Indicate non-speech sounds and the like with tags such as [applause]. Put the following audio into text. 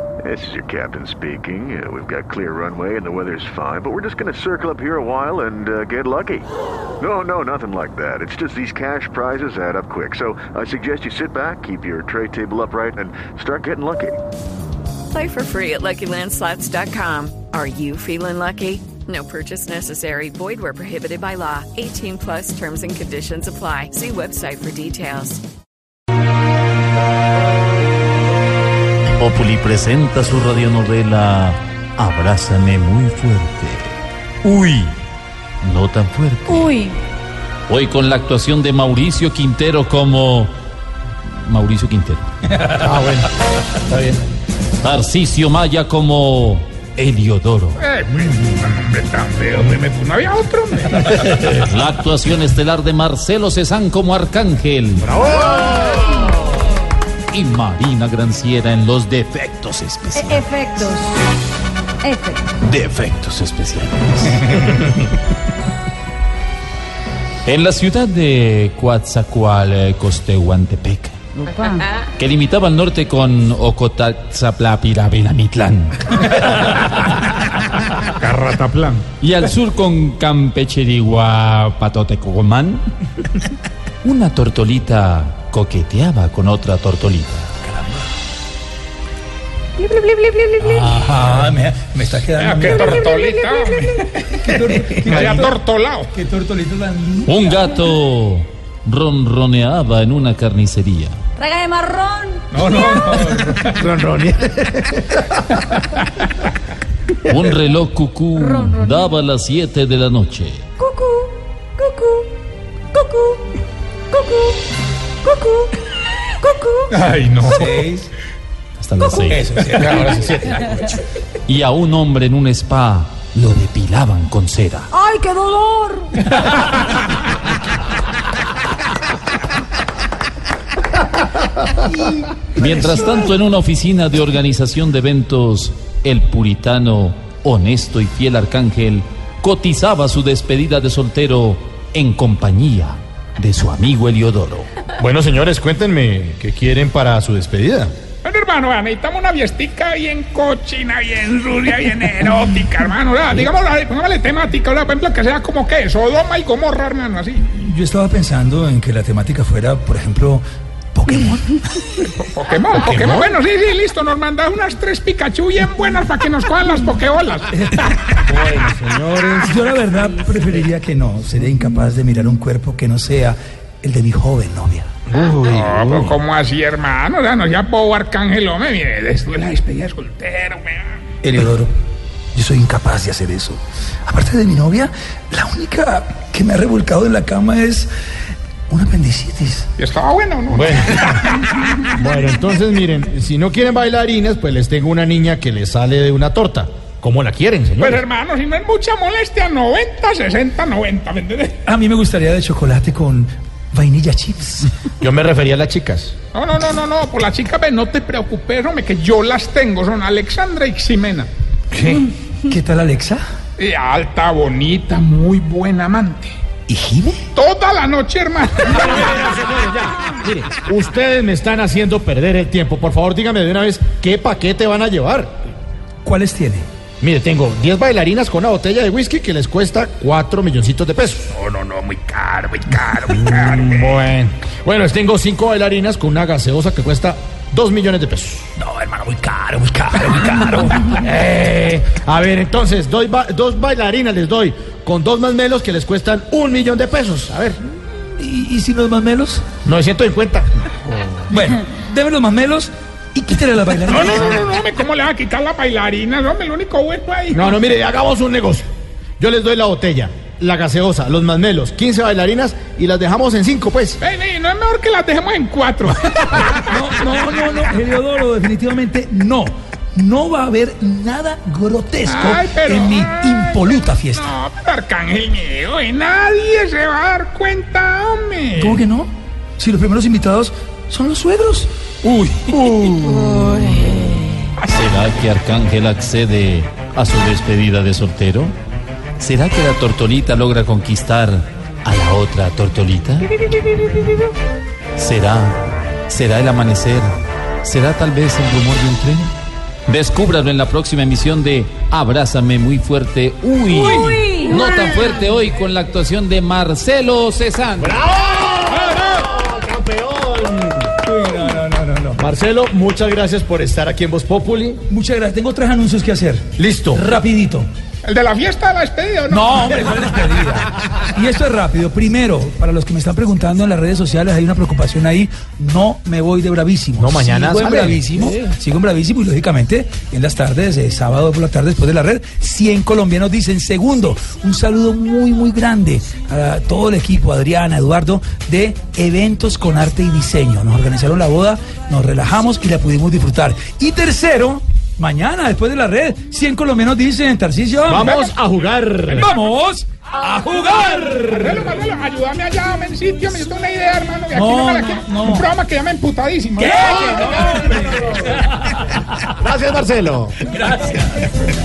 This is your captain speaking. Uh, we've got clear runway and the weather's fine, but we're just going to circle up here a while and uh, get lucky. No, no, nothing like that. It's just these cash prizes add up quick. So I suggest you sit back, keep your tray table upright, and start getting lucky. Play for free at LuckyLandSlots.com. Are you feeling lucky? No purchase necessary. Void where prohibited by law. 18 plus terms and conditions apply. See website for details. Populi presenta su radionovela Abrázame muy fuerte. Uy, no tan fuerte. Uy, Hoy con la actuación de Mauricio Quintero como Mauricio Quintero. [laughs] Ah, bueno, está bien. Tarcisio Maya como Eliodoro. Eh, muy- hombre, tan feo, hombre, me no había otro, hombre. La actuación estelar de Marcelo Cezán como Arcángel. Y Marina Granciera en los defectos especiales. e- efectos. Efectos. Defectos especiales. [laughs] en la ciudad de Coatzacoalcos-Tehuantepec, que limitaba al norte con Ocotazaplapirabelamitlán Carrataplán. y al sur con Campechiriguapatotecomán, una tortolita coqueteaba con otra tortolita. Bli, bli, bli, bli, bli, bli. Ajá, me, me está Ah, quedando. qué tortolita, hombre. qué, tor- qué Me había tortolito- tortolado. qué tortolito tan lindo. Un gato ronroneaba en una carnicería. Traga de marrón. No, no, no. [laughs] Un reloj cucú daba las 7 de la noche. Cucú. Cucú. Cucú. Cucú. Cucú. Cucú. [laughs] Ay, no. Seis. Hasta las 6. Eso, siete. Ahora sí, siete. Y a un hombre en un spa lo depilaban con cera. ¡Ay, qué dolor! Mientras tanto, en una oficina de organización de eventos, el puritano, honesto y fiel arcángel cotizaba su despedida de soltero en compañía de su amigo Eliodoro. Bueno, señores, cuéntenme qué quieren para su despedida. Bueno, hermano, vea, necesitamos una fiestica bien cochina, bien sucia, bien erótica, hermano. vea, digamos, vea, pongámosle temática, vea, por ejemplo, que sea como que Sodoma y Gomorra, hermano, así. Yo estaba pensando en que la temática fuera, por ejemplo, [laughs] Pokémon. Pokémon, Pokémon. Bueno, sí, sí, listo. Nos manda unas tres Pikachu bien buenas para que nos cojan las Pokébolas. Bueno, señores. Yo la verdad preferiría que no. Sería incapaz de mirar un cuerpo que no sea el de mi joven novia. No, pero ¿cómo así, hermano? O sea, no sea bobo arcángel, hombre. Mire, estuve la despedida de soltero, vea. Eliodoro, yo soy incapaz de hacer eso. Aparte de mi novia, la única que me ha revolcado en la cama es una apendicitis. Y estaba bueno, ¿no? Bueno. Bueno, entonces miren, si no quieren bailarinas, pues les tengo una niña que les sale de una torta. ¿Cómo la quieren, Pues señores? hermano, si no es mucha molestia, 90, 60, 90, ¿me entiendes? A mí me gustaría de chocolate con vainilla [laughs] chips. Yo me refería a las chicas. No, no, no, no, no, por las chicas, ve, no te preocupes, hombre, que yo las tengo, son Alexandra y Ximena. ¿Qué tal, Alexa? Y alta, bonita, muy buena amante. ¿Y Jime? Toda la noche, hermano. Miren, ustedes me están haciendo perder el tiempo. Por favor, díganme de una vez qué paquete van a llevar. ¿Cuáles tiene? Mire, tengo 10 bailarinas con una botella de whisky que les cuesta 4 milloncitos de pesos. No, no, no, muy caro, muy caro, muy caro. ve. Bueno, bueno, les tengo 5 bailarinas con una gaseosa que cuesta 2 millones de pesos. No, hermano, muy caro, muy caro, muy caro. [laughs] Eh, a ver, entonces, doy ba- dos bailarinas les doy, con dos melos que les cuestan un millón de pesos. A ver, ¿Y, y sin los mamelos? 950. [laughs] Bueno, deme los mamelos y quítale la No, bailarina. no, no, no, no, hombre, ¿cómo le va a quitar la bailarina? No, hombre, el único bueno ahí. No, no, mire, hagamos un negocio. Yo les doy la botella, la gaseosa, los melos, 15 bailarinas y las dejamos en 5, pues. Ven, ey, no es mejor que las dejemos en cuatro. No, no, no, no, Heliodoro, definitivamente no. No va a haber nada grotesco Ay, pero- en mi ay, impoluta fiesta. No, pero Arcángel Niego, y nadie se va a dar cuenta, hombre. ¿Cómo que no? Si los primeros invitados son los suegros. Uy. ¿Será que Arcángel accede a su despedida de soltero? ¿Será que la tortolita logra conquistar a la otra tortolita? ¿Será? ¿Será el amanecer? ¿Será tal vez el rumor de un tren? Descúbralo en la próxima emisión de Abrázame muy fuerte. Uy, Uy. no tan fuerte hoy con la actuación de Marcelo Cezán. No, no, no, no, no. Marcelo, muchas gracias por estar aquí en Voz Populi. Muchas gracias. Tengo tres anuncios que hacer. Listo. Rapidito. ¿El de la fiesta de la despedida o no? No, hombre, no es despedida. Y esto es rápido. Primero, para los que me están preguntando en las redes sociales, hay una preocupación ahí. No me voy de bravísimo. No, mañana Sigo en sale. bravísimo. Sí. Sigo en bravísimo y lógicamente en las tardes, eh, sábado por la tarde después de la red, 100 colombianos dicen. Segundo, un saludo muy, muy grande a todo el equipo, Adriana, Eduardo, de Eventos con Arte y Diseño. Nos organizaron la boda, nos relajamos y la pudimos disfrutar. Y tercero, mañana después de la red, 100 colombianos dicen, Tarcisio. Vamos a jugar. Vamos a jugar. Manuelo, Manuelo, ayúdame allá, dame el sitio, me dio una idea, hermano. que aquí No, no, me la no, quiero. no. Un programa que llama emputadísimo. ¿Qué? Gracias, Marcelo.